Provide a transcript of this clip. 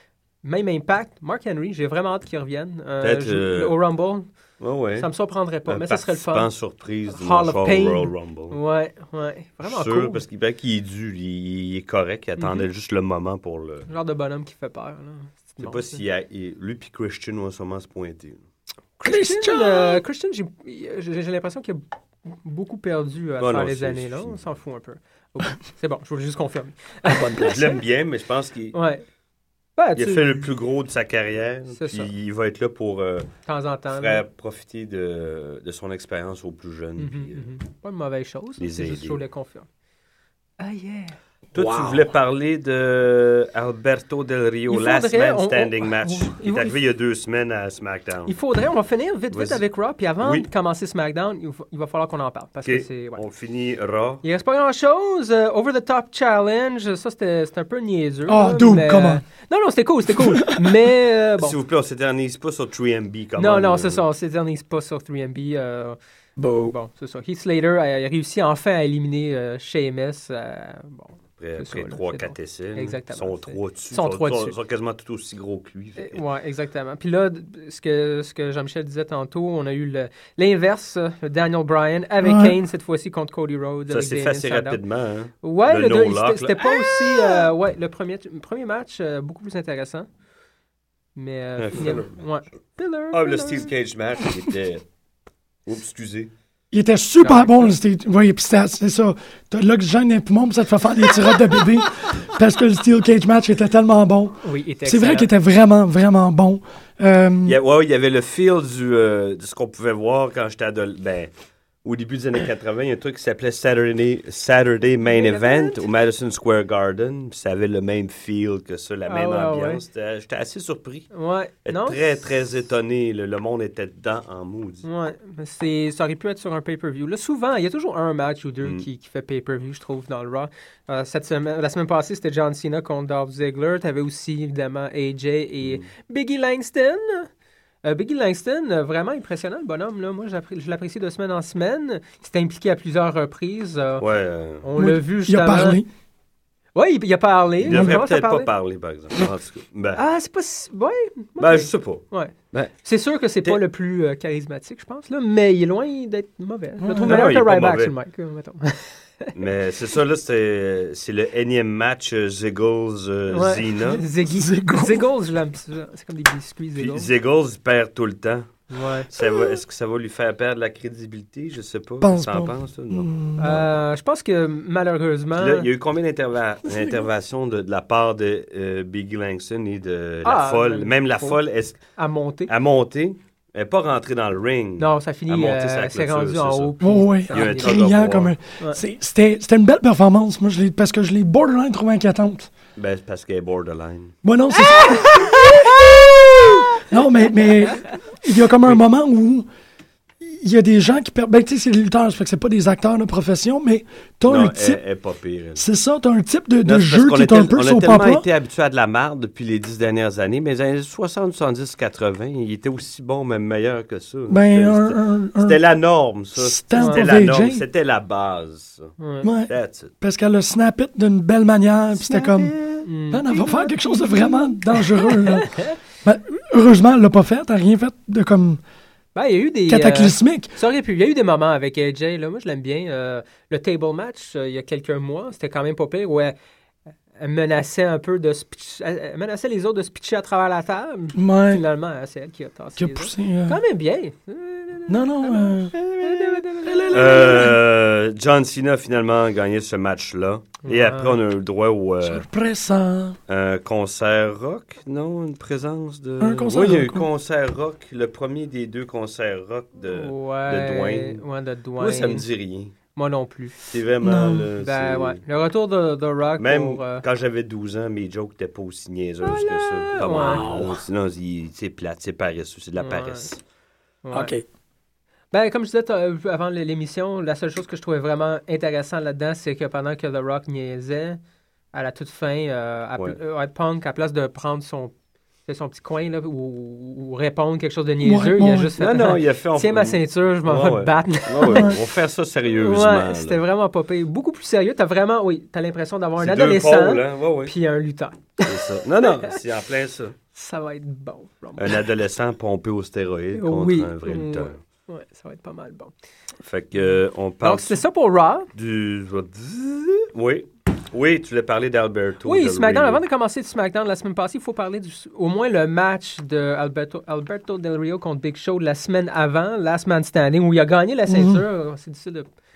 même impact, Mark Henry, j'ai vraiment hâte qu'il revienne euh, Peut-être, je- euh, au Rumble. Ouais, ouais. Ça me surprendrait pas, Un mais ça serait le fun. participant surprise du Hall of Montreal Fame. Royal Rumble. Ouais, ouais, vraiment sûr, cool. parce qu'il paraît qu'il est dû, il, il est correct, il attendait juste le moment pour le. Le genre de bonhomme qui fait peur. Là. C'est Je sais bon, pas ça. si lui puis Christian vont sûrement se pointer. Christian, euh, Christian, j'ai, j'ai- j'ai l'impression qu'il a beaucoup perdu euh, à Ah travers non, les c'est- années. Là. c'est- On s'en fout un peu. Ok, C'est bon, je voulais juste confirmer. Je l'aime bien, mais je pense qu'il Ouais. Ben, il a tu- fait le plus gros de sa carrière. C'est Puis ça. il va être là pour euh, de temps en temps. là. faire profiter de, de son expérience aux plus jeunes. Mhm, puis, euh, mhm. Pas une mauvaise chose. les C'est juste aider. je le confirme. Ah yeah. Toi, tu voulais parler de Alberto Del Rio, Il faudrait- Last Man on- on- Standing on- Match. il il est faut- arrivé il y a deux semaines à SmackDown. Il faudrait, on va finir vite vite Vas-y. avec Raw, puis avant Oui. de commencer SmackDown, il va, il va falloir qu'on en parle parce OK, que c'est. ouais. On finit Raw. Il reste pas grand chose. over the top challenge, ça c'était c'était un peu niaiseux. Ah, là, dude, mais- euh, come on. Non non, c'était cool, c'était cool. mais euh, bon. S'il vous plaît, on s'éternise pas sur 3MB. comme Non, on- non, c'est ça, on s'éternise pas sur 3MB. euh, Bon, c'est ça. Heath Slater a, a réussi enfin à éliminer euh, Sheamus. euh, bon, Après, C'est ça, là, 3, c'est 4 essais. Exactement, Ils sont c'est- 3 dessus. Ils sont Ils trois sont- dessus. Eh, ils sont quasiment tout aussi gros que lui. fait que- Oui, Euh, exactement. Puis là, d- ce que, ce que Jean-Michel disait tantôt, on a eu le- l'inverse, euh, le Daniel Bryan avec Ouais. Kane, cette fois-ci contre Cody Rhodes. Ça avec s'est des fait assez inside-out. rapidement. hein. Ouais, Le le deux- no-lock, c'était- là. c'était pas aussi. Ah! euh, ouais, le premier, le premier match, euh, beaucoup plus intéressant. Mais. euh, Un finalement- filler ouais. Filler, Ah, le filler. Steel Cage match, il était. Oups, excusez. Il était super bon, le steel. Oui, puis c'était- c'est ça. T'as de l'oxygène dans les poumons, puis ça te fait faire des tirottes de bébé. Parce que le Steel Cage Match était tellement bon. Oui, il était C'est vrai excellent. qu'il était vraiment, vraiment bon. Euh, Il y, a- ouais, il y avait le feel du, euh, de ce qu'on pouvait voir quand j'étais adulte. Ben, au début des années 80, il y a un truc qui s'appelait Saturday, Saturday Main Event au Madison Square Garden. Puis ça avait le même feel que ça, la Ah même ouais, ambiance. J'étais- J'étais assez surpris. Ouais, non? Très, très étonné. Le, le monde était dedans en maudit. Ouais, mais c'est- ça aurait pu être sur un pay-per-view. Là, souvent, il y a toujours un match ou deux Mm. qui, qui fait pay-per-view, je trouve, dans le Raw. Euh, cette semaine, la semaine passée, c'était John Cena contre Dolph Ziggler. T'avais aussi, évidemment, AJ et Mm. Biggie Langston. Euh, Biggie Langston, euh, vraiment impressionnant, le bonhomme. Là. Moi, j'appré- je l'apprécie de semaine en semaine. Il s'est impliqué à plusieurs reprises. Euh, Ouais. euh, On moi, l'a vu Il justement. a parlé. Oui, il, il a parlé. il devrait commence à peut-être pas parler. parler, par exemple. En tout cas, ben, Ah, c'est pas si... Ouais, ben, je sais pas. ouais. Ben, C'est sûr que c'est T'es- pas le plus euh, charismatique, je pense, là, mais il est loin d'être mauvais. Je le trouve Non, meilleur non, il est que pas Ryback mauvais. sur le mic, euh, mettons. Mais c'est ça, là, c'est c'est le énième match euh, Ziggles-Zina. Ouais. Ziggy. Ziggles. Ziggles, je l'aime. ça. C'est comme des biscuits, Puis Ziggles. Ziggles perd tout le temps. Ouais. Ça va- Est-ce que ça va lui faire perdre la crédibilité? Je sais pas. Pense T'en pas. Mm. penses, toi? Non. Euh, je pense que malheureusement. Puis là, il y a eu combien d'interva- d'interventions de, de la part de euh, Biggie Langston et de la Ah, folle? même Même la pas. folle, est à monter. à monter, elle n'est pas rentrée dans le ring. Non, ça finit. à monter, euh, c'est la c'est clôture, rendu c'est en ça. haut. puis- Oh, oui. Il y a eu un truc à Criant voir. comme un- C'est- C'était c'était une belle performance, moi, je l'ai- parce que je l'ai borderline trouvé inquiétante. Ben, c'est parce qu'elle est borderline. Moi, non, c'est ça. non, mais, mais il y a comme un moment où il y a des gens qui perdent. Ben, tu sais, c'est des lutteurs, ça fait que c'est pas des acteurs de profession, mais t'as Non, un elle- type. elle n'est pas pire. elle. C'est ça, t'as un type de, de Non, c'est parce jeu qu'on qui est était- un peu On sur a le tellement papa. été habitué à de la marde depuis les dix dernières années, mais les années 60, 70, 80, il était aussi bon, même meilleur que ça. Ben, C'était- un- un- c'était- C'était la norme, ça. Stand C'était of la norme, aging. c'était la base. ça. Ouais, That's it. parce qu'elle a snap it d'une belle manière, puis c'était comme. Non, elle va faire quelque chose de vraiment dangereux, là. Ben, heureusement, elle l'a pas fait, elle a rien fait de comme Ben, il y a eu des. euh, cataclysmique. Ça aurait pu. Il y a eu des moments avec AJ, là. Moi, je l'aime bien. Euh, le table match, euh, il y a quelques mois, c'était quand même pas pire. où elle- elle menaçait un peu de se pitch- elle- elle menaçait les autres de se pitcher à travers la hein. table. Ouais, Finalement, hein, c'est elle qui a tassé. qui a les autres. poussé. euh, Quand même bien. Non, non. euh, Euh, John Cena a finalement gagné ce match-là. Et après, on a eu le droit au euh, Surpressant. un concert rock, non? Une présence de... Un concert oui, il y a eu rock, oui. concert rock, le premier des deux concerts rock de, de Ouais, Dwayne. ouais, de Dwayne. Moi, ça me dit rien. Moi non plus. C'est vraiment... Non. là, Ben c'est- ouais. Le retour de, de Rock Même pour. euh, quand j'avais 12 ans, mes jokes n'étaient pas aussi niaiseuses que Voilà. ça. Comme, Ouais. ah, non, Sinon, il- c'est plate, c'est paresseux, c'est de la Ouais. paresse. ouais. Ben, comme je disais t'as- avant l- l'émission, la seule chose que je trouvais vraiment intéressant là-dedans, c'est que pendant que The Rock niaisait, à la toute fin, euh, à Ouais. pl- euh, à Punk, à place de prendre son, son petit coin là, ou, ou répondre quelque chose de Ouais, niaiseux, il a ouais. juste fait. Ah, Non, non, il a fait... on- Tiens ma ceinture, je m'en Ouais, vais ouais. te battre. Ah Ouais, ouais, on va faire ça sérieusement. Ouais, c'était là. vraiment pas pire. Beaucoup plus sérieux. T'as vraiment, oui, t'as l'impression d'avoir un C'est deux adolescent pôles, hein? Ouais, ouais. puis un lutteur. C'est ça. Non, non, c'est en plein ça. Ça va être bon. Roman. Un adolescent pompé aux stéroïdes contre Oui. un vrai lutteur. Ouais, ça va être pas mal bon. Fait que, euh, on parle Donc, c'est ça pour Raw. du... Oui. Oui, tu voulais parler d'Alberto. Oui, Del SmackDown. Rio. Avant de commencer du SmackDown la semaine passée, il faut parler du, au moins le match de Alberto, Alberto Del Rio contre Big Show de la semaine avant, Last Man Standing, où il a gagné la Mm-hmm. ceinture. C'est difficile de-